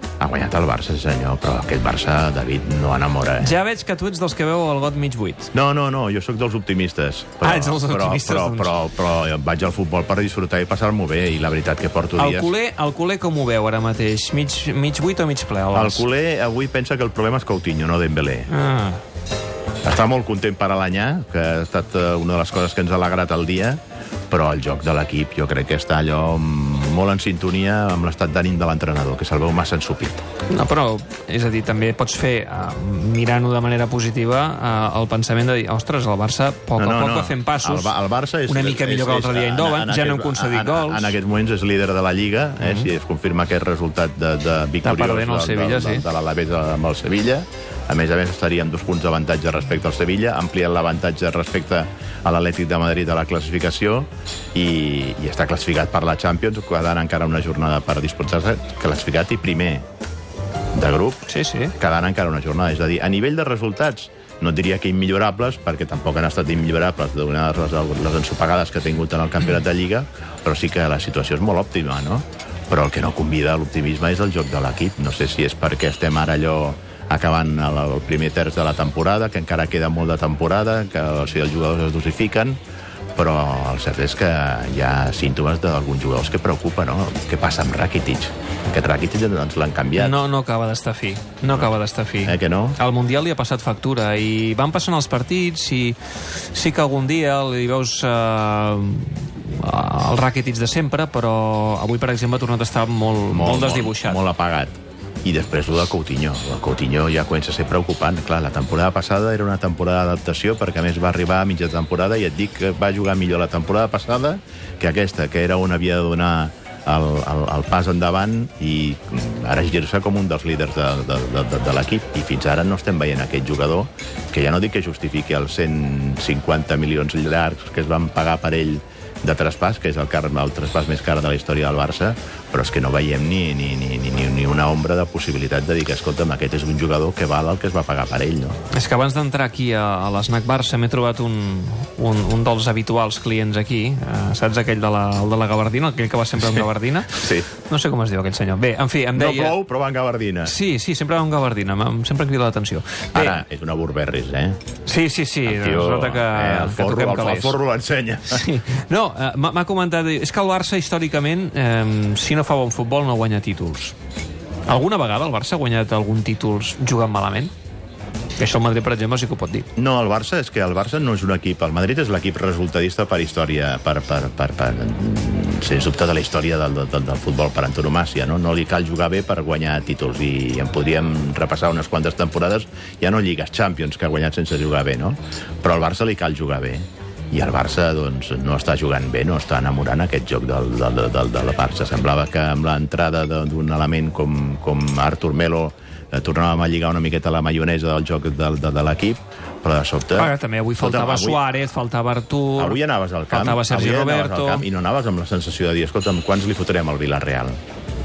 Ha guanyat el Barça, sí, senyor, però aquest Barça, David, no enamora, eh? Ja veig que tu ets dels que veu el got mig buit. No, no, no, jo sóc dels optimistes. Ah, ets dels optimistes, però, doncs. però, però, però vaig al futbol per disfrutar i passar-m'ho bé, i la veritat que porto El dies... culer, el culer com ho veu ara mateix? Mig, mig buit o mig ple? El, El Barça? culer avui pensa que el problema és Coutinho, no Dembélé. Ah. Està molt content per Alanyà, que ha estat eh, una de les coses que ens ha alegrat el dia, però el joc de l'equip jo crec que està allò mm, molt en sintonia amb l'estat d'ànim de l'entrenador, que se'l veu massa ensupit. No, però, és a dir, també pots fer, uh, mirant-ho de manera positiva, uh, el pensament de dir, ostres, el Barça poc No, a no, poc no. va fent passos, El, Ba- el Barça és, una mica millor que l'altre dia en- Eindhoven, en ja no aquest- hem concedit en, gols. Mhm. En, en aquests moments és líder de la Lliga, eh, si es confirma aquest resultat de, de victoriós perdent el del- Sevilla, del, sí. del, de l'Alavés amb el Sevilla. A més a més, estaria amb dos punts d'avantatge respecte al Sevilla, ampliant l'avantatge respecte a l'Atlètic de Madrid a la classificació i, i està classificat per la Champions, quedant encara una jornada per disputar-se, classificat i primer de grup, Sí, sí. quedant encara una jornada. És a dir, a nivell de resultats, no et diria que immillorables, perquè tampoc han estat immillorables donades les, les ensopegades que ha tingut en el campionat de Lliga, però sí que la situació és molt òptima, no? Però el que no convida a l'optimisme és el joc de l'equip. No sé si és perquè estem ara allò acabant el el primer terç de la temporada, que encara queda molt de temporada, que o sigui, els jugadors es dosifiquen, però el cert és que hi ha símptomes d'alguns jugadors que preocupa, no? Què passa amb Rakitic? Aquest Rakitic ens l'han canviat. No, no acaba d'estar fi. No acaba d'estar fi. Eh que no? El Mundial li ha passat factura i van passant els partits i sí que algun dia li veus eh, els raquetits de sempre, però avui, per exemple, ha tornat a estar molt, molt, molt desdibuixat. Molt, molt apagat. I després el de Coutinho. El Coutinho ja comença a ser preocupant. Clar, la temporada passada era una temporada d'adaptació perquè a més va arribar a mitja temporada i et dic que va jugar millor la temporada passada que aquesta, que era on havia de donar el, el, el pas endavant i mm, ara es girsa com un dels líders de, de, de, de, de l'equip i fins ara no estem veient aquest jugador que ja no dic que justifiqui els 150 milions llargs que es van pagar per ell de traspàs, que és el, car, el traspàs més car de la història del Barça, però és que no veiem ni, ni, ni, ni, ni- ni una ombra de possibilitat de dir que, escolta'm, aquest és un jugador que val el que es va pagar per ell, no? És que abans d'entrar aquí a, a l'Snac Barça m'he trobat un, un, un dels habituals clients aquí, eh, saps aquell de la, el de la gabardina, aquell que va sempre amb gabardina? Sí. No sé com es diu aquell senyor. Bé, en fi, em No deia... plou, però van gabardina. Sí, sí, sempre amb gabardina, m'ha- sempre em crida l'atenció. Bé, Ara, és una Burberris, eh? Sí, sí, sí, El es nota que, eh, el que toquem forro, el, el calés. forro l'ensenya. Sí. No, eh, m'ha m'ha comentat... És que el Barça, històricament, eh, si no fa bon futbol, no guanya títols. Alguna vegada el Barça ha guanyat algun títol jugant malament? Que això el Madrid, per exemple, sí que ho pot dir. No, el Barça és que el Barça no és un equip. El Madrid és l'equip resultadista per història, per, per, per, per sens dubte de la història del, del, del futbol per antonomàsia. No? no li cal jugar bé per guanyar títols i en podríem repassar unes quantes temporades, ja no lligues Champions que ha guanyat sense jugar bé, no? Però al Barça li cal jugar bé i el Barça doncs, no està jugant bé, no està enamorant aquest joc del, del, del, del Barça. Semblava que amb l'entrada de- d'un element com, com Artur Melo eh, tornàvem a lligar una miqueta la maionesa del joc del, de, de l'equip, però de sobte... Ara, també avui faltava Eh? Escolta'm, Suárez, faltava Artur... Avui anaves al camp, Faltava Sergi avui anaves Roberto... Al camp, I no anaves amb la sensació de dir, escolta'm, quants li fotrem al Villarreal?